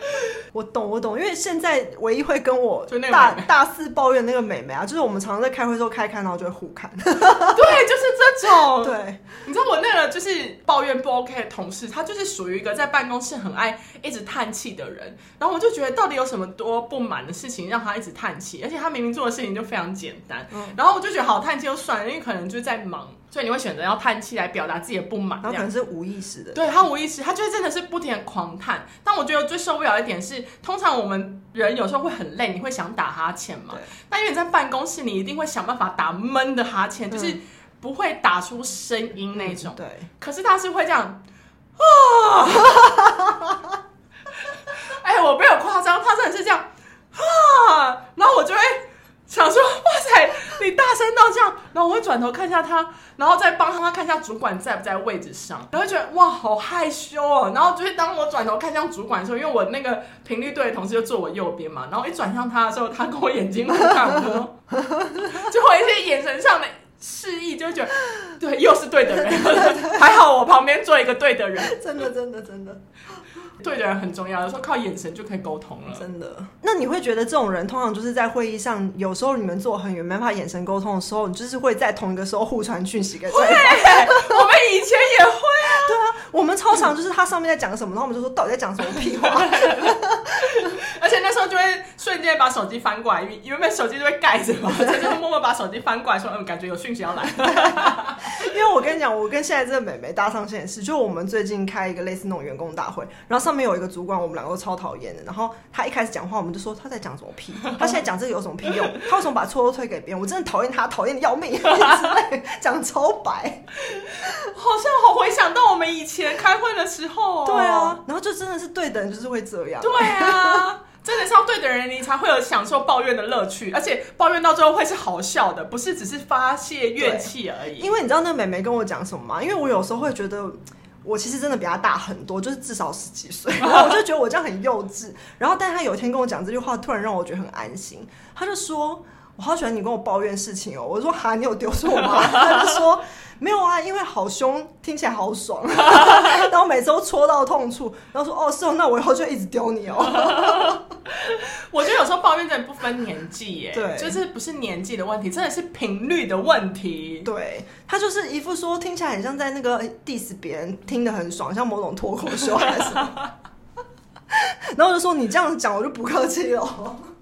我懂，我懂，因为现在唯一会跟我就那个大妹妹大肆抱怨那个美眉啊，就是我们常常在开会的时候开看，然后就会互看。哦对，就是这种。对，你知道我那个就是抱怨不 OK 的同事，他就是属于一个在办公室很爱一直叹气的人。然后我就觉得到底有什么多不满的事情让他一直叹气，而且他明明做的事情就非常简单。嗯然后我就觉得好叹气就算了，因为可能就是在忙，所以你会选择要叹气来表达自己的不满。然这后样。可能是无意识的，对他无意识，他就是真的是不停的狂叹。但我觉得最受不了一点是，通常我们人有时候会很累，你会想打哈欠嘛对？但因为你在办公室，你一定会想办法打闷的哈欠，就是不会打出声音那种。嗯对，可是他是会这样啊， 哎、我没有夸张，他真的是这样啊，然后我就会想说，哇塞，你大声到这样，然后我会转头看一下他，然后再帮他看一下主管在不在位置上，然后就觉得哇，好害羞哦。然后就是当我转头看向主管的时候，因为我那个频率队的同事就坐我右边嘛，然后一转向他的时候，他跟我眼睛互看，我就说哦就会有一些眼神上的。示意就会觉得， 对，又是对的 人，还好我旁边坐一个对的人，真的，真的，真的，对的人很重要，有时候靠眼神就可以沟通了。真的。那你会觉得这种人通常就是在会议上，有时候你们坐很远，没办法眼神沟通的时候，你就是会在同一个时候互传讯息给对方。哎我们以前也会啊，我们超常就是他上面在讲什么，然后我们就说到底在讲什么屁话。而且那时候就会瞬间把手机翻过来，因为原本手机就会盖着嘛，这就默默把手机翻过来说，嗯，感觉有讯息要来。因为我跟你讲，我跟现在这个美眉搭上线也是，就我们最近开一个类似那种员工大会，然后上面有一个主管，我们两个都超讨厌的。然后他一开始讲话，我们就说他在讲什么 屁，他现在讲这个有什么屁用？他为什么把错都推给别人？我真的讨厌他，讨厌的要命， 之类讲超白。好像好回想到我们以前开会的时候、哦。对啊，，然后就真的是对的人就是会这样。对啊。真的是要对的人，你才会有享受抱怨的乐趣，而且抱怨到最后会是好笑的，不是只是发泄怨气而已。因为你知道那个美眉跟我讲什么吗？因为我有时候会觉得。我其实真的比她大很多，就是至少十几岁，然后我就觉得我这样很幼稚。然后，但她有一天跟我讲这句话，突然让我觉得很安心。她就说：“我好喜欢你跟我抱怨事情哦。”我说：“哈，你有丢错吗？”她就说：“没有啊，因为好凶，听起来好爽。”然后每次都戳到痛处，然后说：“哦，是哦，那我以后就一直丢你哦。我觉得有时候抱怨真的不分年纪耶，对就是不是年纪的问题，真的是频率的问”题。对，她就是一副说听起来很像在那个 diss 别人，听得很爽，像某种脱口秀还是什么。 然后我就说你这样讲，我就不客气了。